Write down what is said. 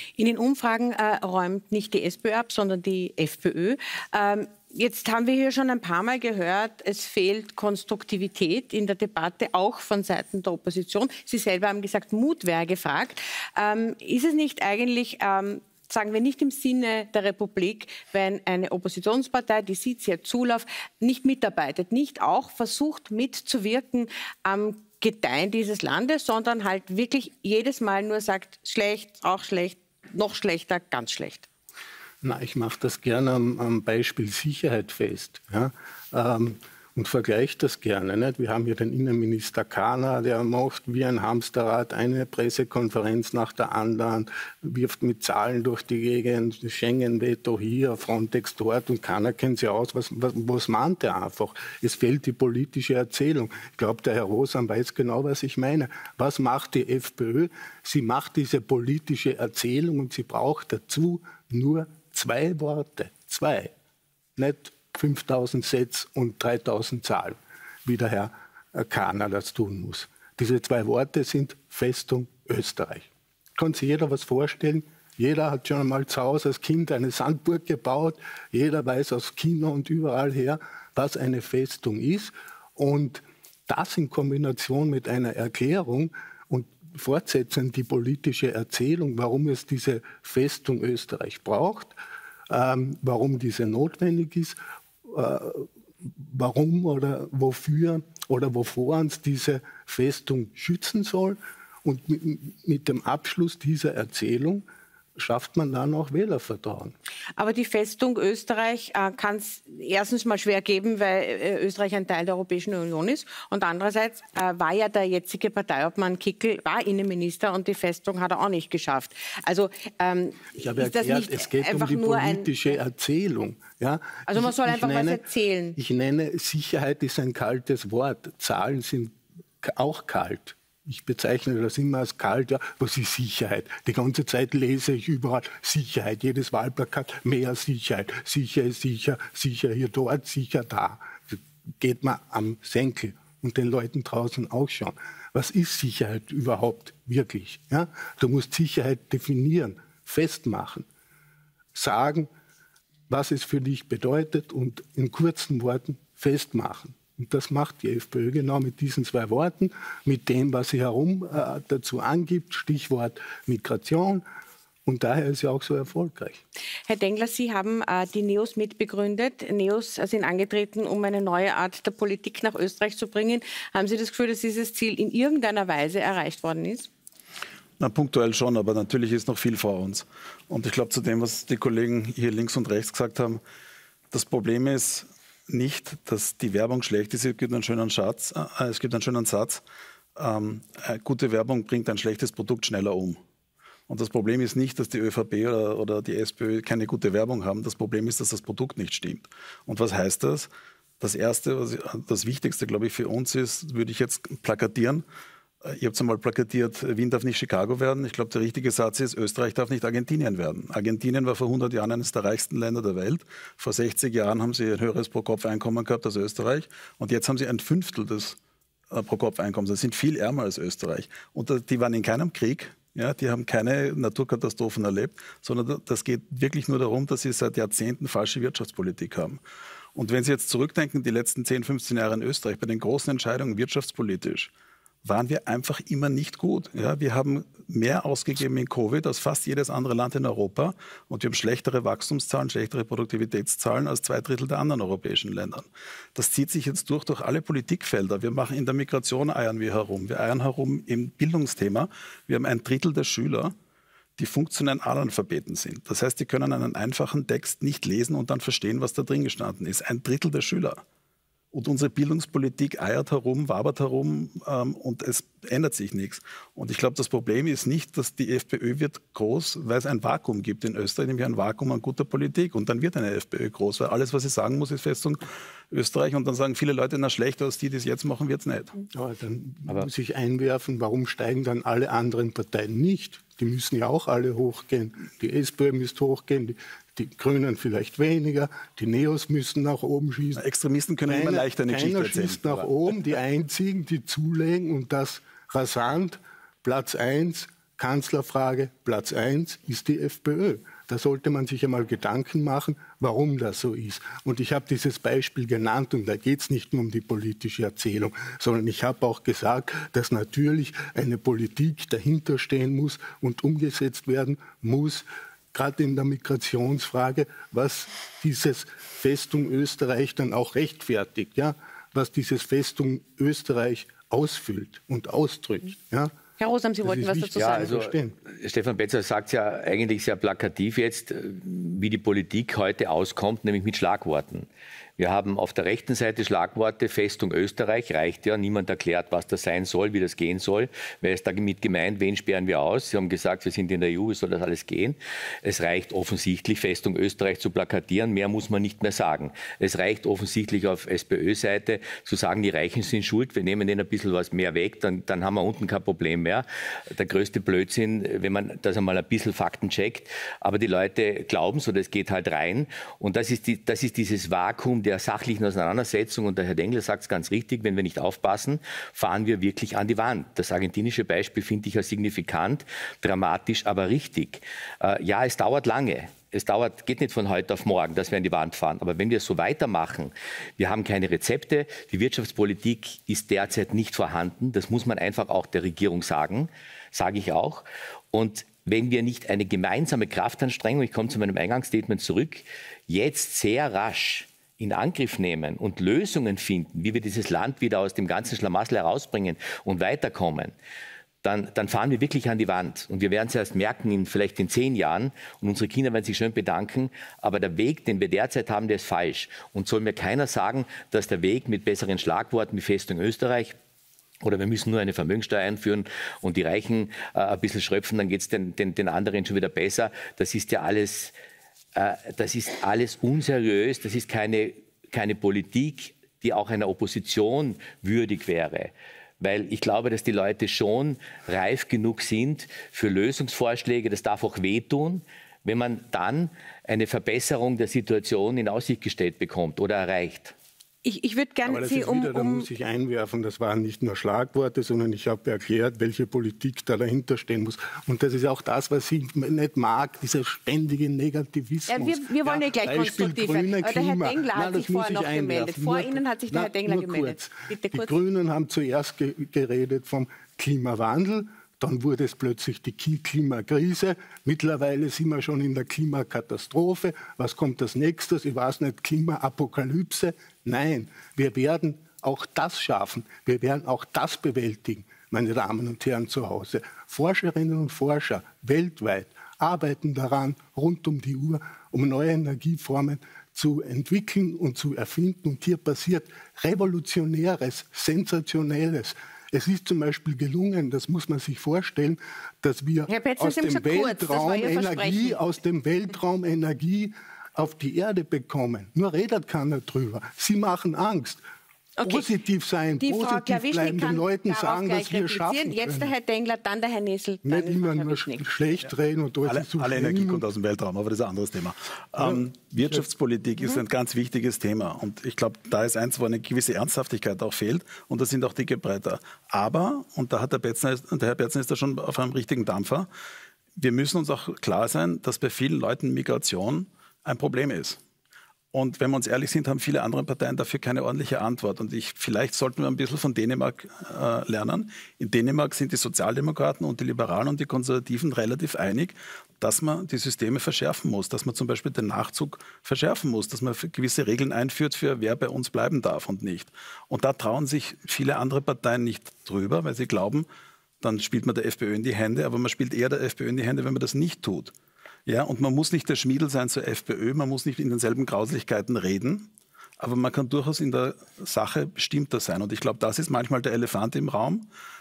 In den Umfragen äh, räumt nicht die SPÖ ab, sondern die FPÖ. Ähm, Jetzt haben wir hier schon ein paar Mal gehört, es fehlt Konstruktivität in der Debatte, auch von Seiten der Opposition. Sie selber haben gesagt, Mut wäre gefragt. Ähm, ist es nicht eigentlich, ähm, sagen wir nicht im Sinne der Republik, wenn eine Oppositionspartei, die sieht sehr Zulauf, nicht mitarbeitet, nicht auch versucht mitzuwirken am Gedeihen dieses Landes, sondern halt wirklich jedes Mal nur sagt, schlecht, auch schlecht, noch schlechter, ganz schlecht. Na, ich mache das gerne am, am Beispiel Sicherheit fest. Ja? Ähm, und vergleiche das gerne. Nicht? Wir haben hier den Innenminister Kahner, der macht wie ein Hamsterrad eine Pressekonferenz nach der anderen, wirft mit Zahlen durch die Gegend, Schengen-Veto hier, Frontex dort und keiner kennt sich aus. Was, was, was meint er einfach? Es fehlt die politische Erzählung. Ich glaube, der Herr Rosam weiß genau, was ich meine. Was macht die FPÖ? Sie macht diese politische Erzählung und sie braucht dazu nur zwei Worte. Zwei. Nicht 5000 Sätze und 3000 Zahlen, wie der Herr Kahner das tun muss. Diese zwei Worte sind Festung Österreich. Kann sich jeder was vorstellen? Jeder hat schon einmal zu Hause als Kind eine Sandburg gebaut. Jeder weiß aus Kino und überall her, was eine Festung ist. Und das in Kombination mit einer Erklärung und fortsetzend die politische Erzählung, warum es diese Festung Österreich braucht, ähm, warum diese notwendig ist, äh, warum oder wofür oder wovor uns diese Festung schützen soll. Und mit, mit dem Abschluss dieser Erzählung schafft man dann auch Wählervertrauen. Aber die Festung Österreich äh, kann es erstens mal schwer geben, weil äh, Österreich ein Teil der Europäischen Union ist. Und andererseits äh, war ja der jetzige Parteiobmann Kickel war Innenminister und die Festung hat er auch nicht geschafft. Also ähm, ich habe erklärt, es geht um die politische ein, Erzählung. Ja? Also man soll ich, einfach ich nenne, was erzählen. Ich nenne Sicherheit ist ein kaltes Wort. Zahlen sind auch kalt. Ich bezeichne das immer als kalt. Ja, was ist Sicherheit? Die ganze Zeit lese ich überall Sicherheit. Jedes Wahlplakat mehr Sicherheit. Sicher ist sicher, sicher hier dort, sicher da. Geht man am Senkel und den Leuten draußen auch schon. Was ist Sicherheit überhaupt wirklich? Ja? Du musst Sicherheit definieren, festmachen, sagen, was es für dich bedeutet und in kurzen Worten festmachen. Und das macht die FPÖ genau mit diesen zwei Worten, mit dem, was sie herum äh, dazu angibt, Stichwort Migration. Und daher ist sie auch so erfolgreich. Herr Dengler, Sie haben äh, die NEOS mitbegründet. NEOS sind angetreten, um eine neue Art der Politik nach Österreich zu bringen. Haben Sie das Gefühl, dass dieses Ziel in irgendeiner Weise erreicht worden ist? Na, punktuell schon, aber natürlich ist noch viel vor uns. Und ich glaube, zu dem, was die Kollegen hier links und rechts gesagt haben, das Problem ist, nicht, dass die Werbung schlecht ist. Es gibt einen schönen, Schatz, äh, es gibt einen schönen Satz. Ähm, äh, gute Werbung bringt ein schlechtes Produkt schneller um. Und das Problem ist nicht, dass die ÖVP oder, oder die SPÖ keine gute Werbung haben. Das Problem ist, dass das Produkt nicht stimmt. Und was heißt das? Das Erste, was, das Wichtigste, glaube ich, für uns ist, würde ich jetzt plakatieren, Ihr habt es einmal plakatiert, Wien darf nicht Chicago werden. Ich glaube, der richtige Satz ist, Österreich darf nicht Argentinien werden. Argentinien war vor 100 Jahren eines der reichsten Länder der Welt. Vor 60 Jahren haben sie ein höheres Pro-Kopf-Einkommen gehabt als Österreich. Und jetzt haben sie ein Fünftel des äh, Pro-Kopf-Einkommens. Das sind viel ärmer als Österreich. Und die waren in keinem Krieg. Ja, die haben keine Naturkatastrophen erlebt, sondern das geht wirklich nur darum, dass sie seit Jahrzehnten falsche Wirtschaftspolitik haben. Und wenn Sie jetzt zurückdenken, die letzten 10, 15 Jahre in Österreich, bei den großen Entscheidungen wirtschaftspolitisch, waren wir einfach immer nicht gut. Ja, wir haben mehr ausgegeben in Covid als fast jedes andere Land in Europa und wir haben schlechtere Wachstumszahlen, schlechtere Produktivitätszahlen als zwei Drittel der anderen europäischen Länder. Das zieht sich jetzt durch durch alle Politikfelder. Wir machen in der Migration eiern wir herum. Wir eiern herum im Bildungsthema. Wir haben ein Drittel der Schüler, die funktionellen Analphabeten sind. Das heißt, die können einen einfachen Text nicht lesen und dann verstehen, was da drin gestanden ist. Ein Drittel der Schüler. Und unsere Bildungspolitik eiert herum, wabert herum ähm, und es ändert sich nichts. Und ich glaube, das Problem ist nicht, dass die FPÖ wird groß, weil es ein Vakuum gibt in Österreich, nämlich ein Vakuum an guter Politik. Und dann wird eine FPÖ groß, weil alles, was sie sagen muss, ist Festung Österreich. Und dann sagen viele Leute, na schlechter als die, die es jetzt machen, wird es nicht. Aber dann Aber muss ich einwerfen, warum steigen dann alle anderen Parteien nicht? Die müssen ja auch alle hochgehen. Die SPÖ müsste hochgehen, die, die Grünen vielleicht weniger, die Neos müssen nach oben schießen. Extremisten können keiner, immer leichter eine Geschichte erzählen. schießt nach oben, die einzigen, die zulegen und das rasant. Platz 1, Kanzlerfrage, Platz 1 ist die FPÖ. Da sollte man sich einmal Gedanken machen, warum das so ist. Und ich habe dieses Beispiel genannt und da geht es nicht nur um die politische Erzählung, sondern ich habe auch gesagt, dass natürlich eine Politik dahinter stehen muss und umgesetzt werden muss, gerade in der Migrationsfrage, was dieses Festung Österreich dann auch rechtfertigt, ja? was dieses Festung Österreich ausfüllt und ausdrückt. Ja? Herr Rosam, Sie wollten was dazu ja, sagen. Also, Stefan Betzer sagt ja eigentlich sehr plakativ jetzt, wie die Politik heute auskommt, nämlich mit Schlagworten. Wir haben auf der rechten Seite Schlagworte Festung Österreich, reicht ja. Niemand erklärt, was das sein soll, wie das gehen soll. Wer ist damit gemeint? Wen sperren wir aus? Sie haben gesagt, wir sind in der EU, es soll das alles gehen. Es reicht offensichtlich, Festung Österreich zu plakatieren. Mehr muss man nicht mehr sagen. Es reicht offensichtlich auf SPÖ-Seite zu sagen, die Reichen sind schuld. Wir nehmen denen ein bisschen was mehr weg, dann, dann haben wir unten kein Problem mehr. Der größte Blödsinn, wenn man das einmal ein bisschen Fakten checkt. Aber die Leute glauben es oder es geht halt rein. Und das ist, die, das ist dieses Vakuum der sachlichen Auseinandersetzung, und der Herr Dengler sagt es ganz richtig, wenn wir nicht aufpassen, fahren wir wirklich an die Wand. Das argentinische Beispiel finde ich ja signifikant, dramatisch, aber richtig. Äh, ja, es dauert lange. es dauert, geht nicht von heute auf morgen, dass wir an die Wand fahren. Aber wenn wir so weitermachen, wir haben keine Rezepte, die Wirtschaftspolitik ist derzeit nicht vorhanden. Das muss man einfach auch der Regierung sagen, sage ich auch. Und wenn wir nicht eine gemeinsame Kraftanstrengung, ich komme zu meinem Eingangsstatement zurück, jetzt sehr rasch in Angriff nehmen und Lösungen finden, wie wir dieses Land wieder aus dem ganzen Schlamassel herausbringen und weiterkommen, dann, dann, fahren wir wirklich an die Wand. Und wir werden es erst merken, in, vielleicht in zehn Jahren. Und unsere Kinder werden sich schön bedanken. Aber der Weg, den wir derzeit haben, der ist falsch. Und soll mir keiner sagen, dass der Weg mit besseren Schlagworten wie Festung Österreich oder wir müssen nur eine Vermögensteuer einführen und die Reichen äh, ein bisschen schröpfen, dann geht es den, den, den anderen schon wieder besser. Das ist ja alles, das ist alles unseriös, das ist keine, keine Politik, die auch einer Opposition würdig wäre. Weil ich glaube, dass die Leute schon reif genug sind für Lösungsvorschläge. Das darf auch wehtun, wenn man dann eine Verbesserung der Situation in Aussicht gestellt bekommt oder erreicht. Ich, ich würde gerne Sie um, wieder, Da muss ich einwerfen, das waren nicht nur Schlagworte, sondern ich habe erklärt, welche Politik da dahinter stehen muss. Und das ist auch das, was ich nicht mag, dieser ständige Negativismus. Ja, wir, wir, wollen ja, gleich konstruktiv werden. Aber der Herr Dengler hat Nein, sich vorher noch einwerfen. gemeldet. Vor nur, Ihnen hat sich der na, Herr Dengler gemeldet. Bitte kurz. Die Grünen haben zuerst ge geredet vom Klimawandel. Dann wurde es plötzlich die Klimakrise. Mittlerweile sind wir schon in der Klimakatastrophe. Was kommt als nächstes? Ich weiß nicht, Klimaapokalypse. Nein, wir werden auch das schaffen. Wir werden auch das bewältigen, meine Damen und Herren zu Hause. Forscherinnen und Forscher weltweit arbeiten daran, rund um die Uhr, um neue Energieformen zu entwickeln und zu erfinden. Und hier passiert Revolutionäres, Sensationelles. Es ist zum Beispiel gelungen, das muss man sich vorstellen, dass wir aus dem, Weltraum Energie, aus dem Weltraum Energie auf die Erde bekommen. Nur redet keiner drüber. Sie machen Angst. Okay. Positiv sein, die positiv Frau bleiben, den Leuten sagen, dass wir schaffen Jetzt der Herr Dengler, dann der Herr Nessel. Nicht immer nur schlecht reden und alle, so alle Energie kommt aus dem Weltraum, aber das ist ein anderes Thema. Ähm, Wirtschaftspolitik ist mhm. ein ganz wichtiges Thema und ich glaube, da ist eins, wo eine gewisse Ernsthaftigkeit auch fehlt und das sind auch dicke Bretter. Aber, und da hat der, Betzner, der Herr Betzner ist da schon auf einem richtigen Dampfer, wir müssen uns auch klar sein, dass bei vielen Leuten Migration ein Problem ist. Und wenn wir uns ehrlich sind, haben viele andere Parteien dafür keine ordentliche Antwort. Und ich, vielleicht sollten wir ein bisschen von Dänemark äh, lernen. In Dänemark sind die Sozialdemokraten und die Liberalen und die Konservativen relativ einig, dass man die Systeme verschärfen muss, dass man zum Beispiel den Nachzug verschärfen muss, dass man gewisse Regeln einführt für wer bei uns bleiben darf und nicht. Und da trauen sich viele andere Parteien nicht drüber, weil sie glauben, dann spielt man der FPÖ in die Hände, aber man spielt eher der FPÖ in die Hände, wenn man das nicht tut. Ja, und man muss nicht der Schmiedel sein zur FPÖ, man muss nicht in denselben Grauslichkeiten reden, aber man kann durchaus in der Sache bestimmter sein. Und ich glaube, das ist manchmal der Elefant im Raum,